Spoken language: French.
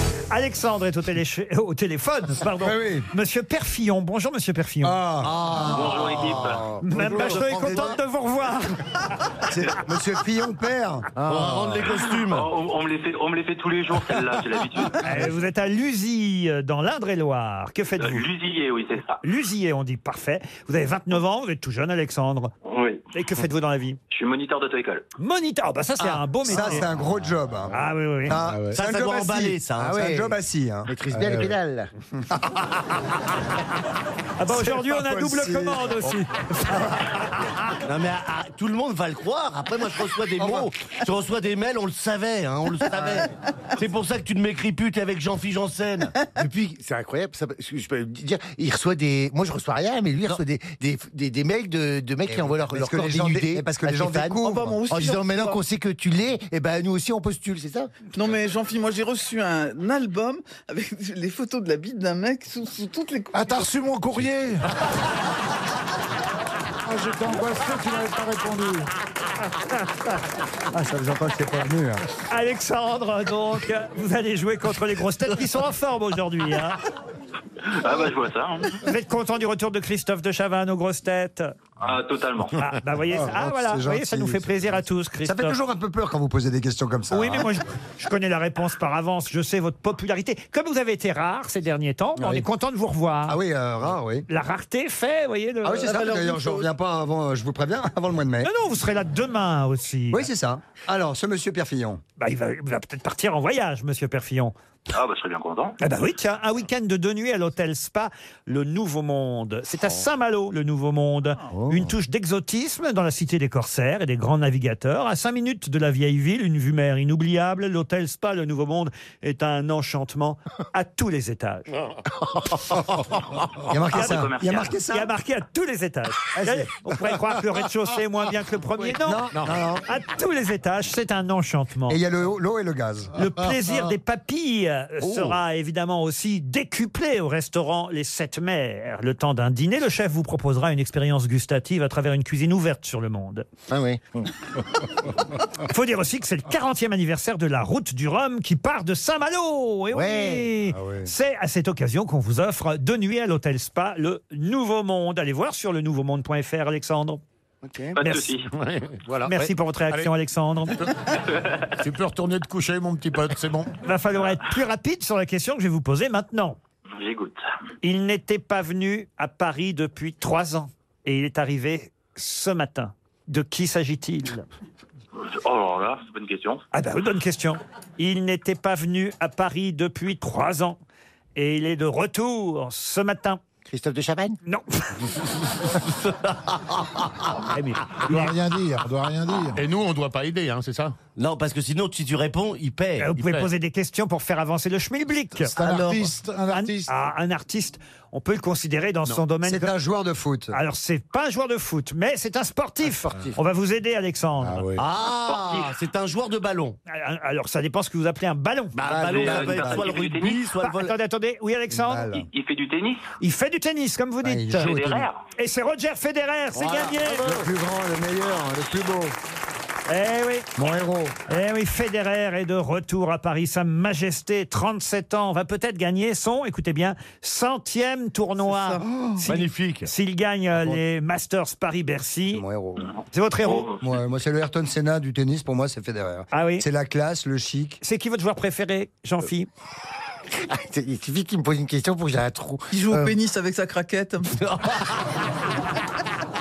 Alexandre est au, télé- au téléphone, pardon. Monsieur Perfillon. Bonjour, monsieur Perfillon. Ah. Bonjour, équipe. Madame Bonjour, Bachelot est Franck contente de vous revoir. Ah. Monsieur Fillon père. bah. Oh, on, on me les fait, on me les fait tous les jours, celle-là, j'ai l'habitude. Euh, Vous êtes à Luzy, euh, dans l'Indre-et-Loire. Que Euh, faites-vous L'usilier, oui, c'est ça. Lusier, on dit parfait. Vous avez 29 ans, vous êtes tout jeune, Alexandre. Oui. Et que faites-vous dans la vie Je suis moniteur d'auto-école. Moniteur, Ah, bah ça c'est Ah, un beau métier. ça, c'est un gros job. Ah oui, oui. Ah, Ah ouais. ça, C'est un ça job doit assis. emballer, ça, hein. Ah C'est un ouais. job assis, hein. Maîtrise Ah bien les ouais. pédales. Ah bah aujourd'hui on a double possible. commande aussi. Non mais ah, ah, tout le monde va le croire. Après moi je reçois des mots, je reçois des mails, on le savait, hein, on le savait. C'est pour ça que tu ne m'écris plus, t'es avec Jean-Philippe Janssen. Et puis, c'est incroyable, ça, parce que je peux dire, il reçoit des. Moi, je reçois rien, mais lui, il reçoit des, des, des, des mails de, de mecs Et qui envoient leur, Eh parce leur que corps les gens dé- dénudé. et parce que à les gens Stéphane, Oh, découvrent. en- Ah bah, moi aussi, en disant, hein. j'en mais fais non, pas. qu'on sait que tu l'es, et ben nous aussi, on postule, c'est ça Non mais Jean-Philippe, moi j'ai reçu un album avec les photos de la bite d'un mec sous, sous toutes les Ah, t'as reçu mon courrier Ah, j'étais angoissé, tu n'avais pas répondu. Ah, ça faisait pas que c'est pas venu. Alexandre, donc, vous allez jouer contre les grosses têtes qui sont en forme aujourd'hui. hein. Ah bah je vois ça. hein. Vous êtes content du retour de Christophe de Chavannes aux grosses têtes Ah totalement. Ah bah voyez, ça- ah, voilà, c'est voyez, ça gentil, nous fait c'est plaisir à tous, Ça Christophe. fait toujours un peu peur quand vous posez des questions comme ça. Oui, mais hein. moi, je, je connais la réponse par avance. Je sais votre popularité. Comme vous avez été rare ces derniers temps, on Oui. est content de vous revoir. Ah oui, euh, rare, oui. La rareté fait, vous voyez. Le, Ah oui, c'est la ça. valeur D'ailleurs, d'une je chose. reviens pas avant, euh, je vous préviens, avant le mois de mai. Non, non, vous serez là demain aussi. Oui, c'est ça. Alors, ce monsieur Pierre Fillon. Bah, il va, il va peut-être partir en voyage, monsieur Perfillon. Ah bah je serais bien content. Ah bah oui, tiens, un week-end de deux nuits à l'hôtel Spa, le Nouveau Monde. C'est à Oh. Saint-Malo, le Nouveau Monde. Une touche d'exotisme dans la cité des corsaires et des grands navigateurs. À cinq minutes de la vieille ville, une vue mer inoubliable. L'hôtel Spa, le Nouveau Monde, est un enchantement à tous les étages. Il y a marqué Ah, ça. c'est Il y a marqué ça. Il y a marqué à tous les étages. On pourrait croire que le rez-de-chaussée est moins bien que le premier. Non, Non, non, non. à tous les étages, c'est un enchantement. Et il y a le- l'eau et le gaz. Le plaisir des papilles euh, Oh. sera évidemment aussi décuplé au restaurant Les Sept Mers. Le temps d'un dîner, le chef vous proposera une expérience gustative à travers une cuisine ouverte sur le monde. Ah oui. Il faut dire aussi que c'est le 40e anniversaire de la route du Rhum qui part de Saint-Malo. Et oui Ouais. C'est à cette occasion qu'on vous offre deux nuits à l'hôtel Spa, le Nouveau Monde. Allez voir sur le nouveau-monde.fr, Alexandre. Pas de Merci. soucis. Ouais, voilà. Merci Ouais. pour votre réaction, Alexandre. Allez, tu peux retourner te coucher, mon petit pote, c'est bon. Va falloir être plus rapide sur la question que je vais vous poser maintenant. J'écoute. Il n'était pas venu à Paris depuis trois ans et il est arrivé ce matin. De qui s'agit-il Oh alors là, c'est une bonne question. Ah ben oui, bonne question. Il n'était pas venu à Paris depuis trois ans et il est de retour ce matin. Christophe de Chavannes Non. Eh bien, On doit rien dire, on doit rien dire. Ah. Et nous, on doit pas aider, hein, c'est ça Non parce que sinon si tu réponds, il paie. Eh, vous il pouvez paie. poser des questions pour faire avancer le schmilblick. C'est un artiste, un artiste. Ah, un artiste, on peut le considérer dans son domaine. C'est comme- un joueur de foot. Alors, c'est pas un joueur de foot, mais c'est un sportif. On va vous aider, Alexandre. Ah oui. Ah, c'est un joueur de ballon. Alors, ça dépend ce que vous appelez un ballon. Bah, ballon, mais, ça euh, va être il soit le fait du rugby, tennis. soit le Bah, vol. attendez, attendez. Oui, Alexandre Il, il fait du tennis Il fait du tennis, comme vous Ah, il dites. joue au tennis. Federer Et c'est Roger Federer, c'est Voilà. gagné. Le plus grand, le meilleur, le plus beau. Eh oui. Mon héros. Eh oui, Federer est de retour à Paris. Sa Majesté, 37 ans, va peut-être gagner son, écoutez bien, centième tournoi. Oh. S'il- Magnifique. S'il gagne euh, les Masters Paris-Bercy. Mon héros. C'est votre héros. Moi, moi, c'est le Ayrton Senna du tennis. Pour moi, c'est Federer. Ah oui. C'est la classe, le chic. C'est qui votre joueur préféré, Jean-Philippe Euh, Ah, c'est- Il suffit qu'il me pose une question pour que j'ai un trou. Il joue Euh, au pénis avec sa craquette.